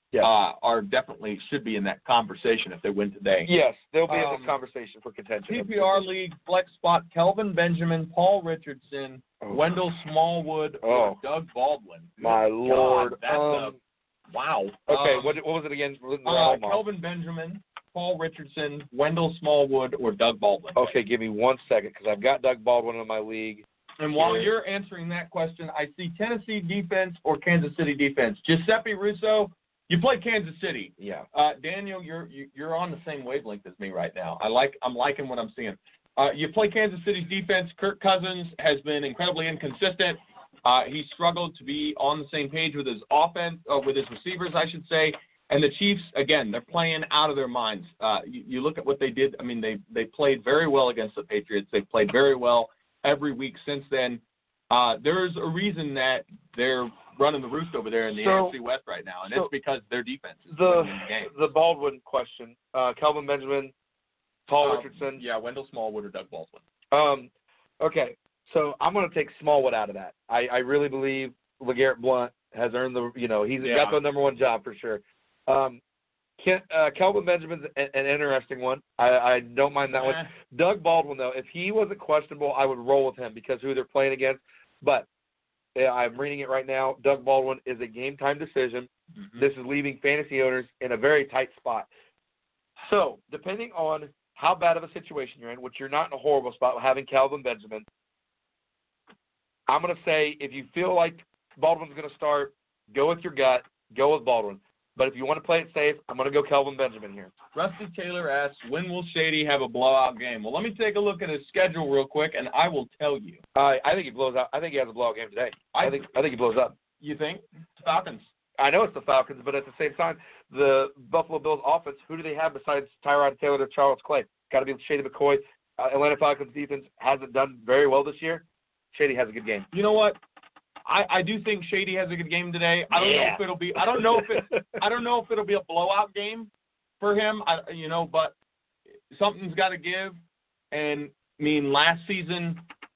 Yeah. uh, are definitely should be in that conversation if they win today. Yes, they'll be in Um, this conversation for contention. PPR league flex spot: Kelvin Benjamin, Paul Richardson, Oh. Wendell Smallwood, Oh. or Doug Baldwin. My God, lord. that's um, a, wow. okay, Um, what, what was it again? We're uh, all marked. Kelvin Benjamin, Paul Richardson, Wendell Smallwood, or Doug Baldwin. Okay, give me one second because I've got Doug Baldwin in my league. And while you're answering that question, I see Tennessee defense or Kansas City defense. Giuseppe Russo, you play Kansas City. Yeah. Uh, Daniel, you're you- you're on the same wavelength as me right now. I like I'm liking what I'm seeing. Uh, you play Kansas City's defense. Kirk Cousins has been incredibly inconsistent. Uh, he struggled to be on the same page with his offense, uh, with his receivers, I should say. And the Chiefs, again, they're playing out of their minds. Uh, you, you look at what they did. I mean, they they played very well against the Patriots. They've played very well every week since then. Uh, there's a reason that they're running the roost over there in the So- AFC West right now, and so- it's because their defense is The winning the game. the Baldwin question. Uh, Kelvin Benjamin, Paul Um, Richardson. Yeah, Wendell Smallwood or Doug Baldwin. Um, okay, so I'm going to take Smallwood out of that. I, I really believe Legarrette Blunt has earned the you know he's Yeah. got the number one job for sure. Um, Ken, uh, Kelvin Benjamin's an, an interesting one. I, I don't mind that one. Eh. Doug Baldwin, though, if he wasn't questionable, I would roll with him because who they're playing against. But yeah, I'm reading it right now. Doug Baldwin is a game time decision. Mm-hmm. This is leaving fantasy owners in a very tight spot. So, depending on how bad of a situation you're in, which you're not in a horrible spot with having Calvin Benjamin, I'm going to say if you feel like Baldwin's going to start, go with your gut, go with Baldwin. But if you want to play it safe, I'm going to go Calvin Benjamin here. Rusty Taylor asks, when will Shady have a blowout game? Well, let me take a look at his schedule real quick, and I will tell you. I Uh, I think he blows out. I think he has a blowout game today. I, think I think he blows up. You think? Falcons. I know it's the Falcons, but at the same time, the Buffalo Bills offense. Who do they have besides Tyrod Taylor and Charles Clay? Got to be Shady McCoy. Uh, Atlanta Falcons defense hasn't done very well this year. Shady has a good game. You know what? I, I do think Shady has a good game today. I don't know Yeah. if it'll be. I don't know if it. I don't know if it'll be a blowout game for him. I you know, but something's got to give. And I mean, last season,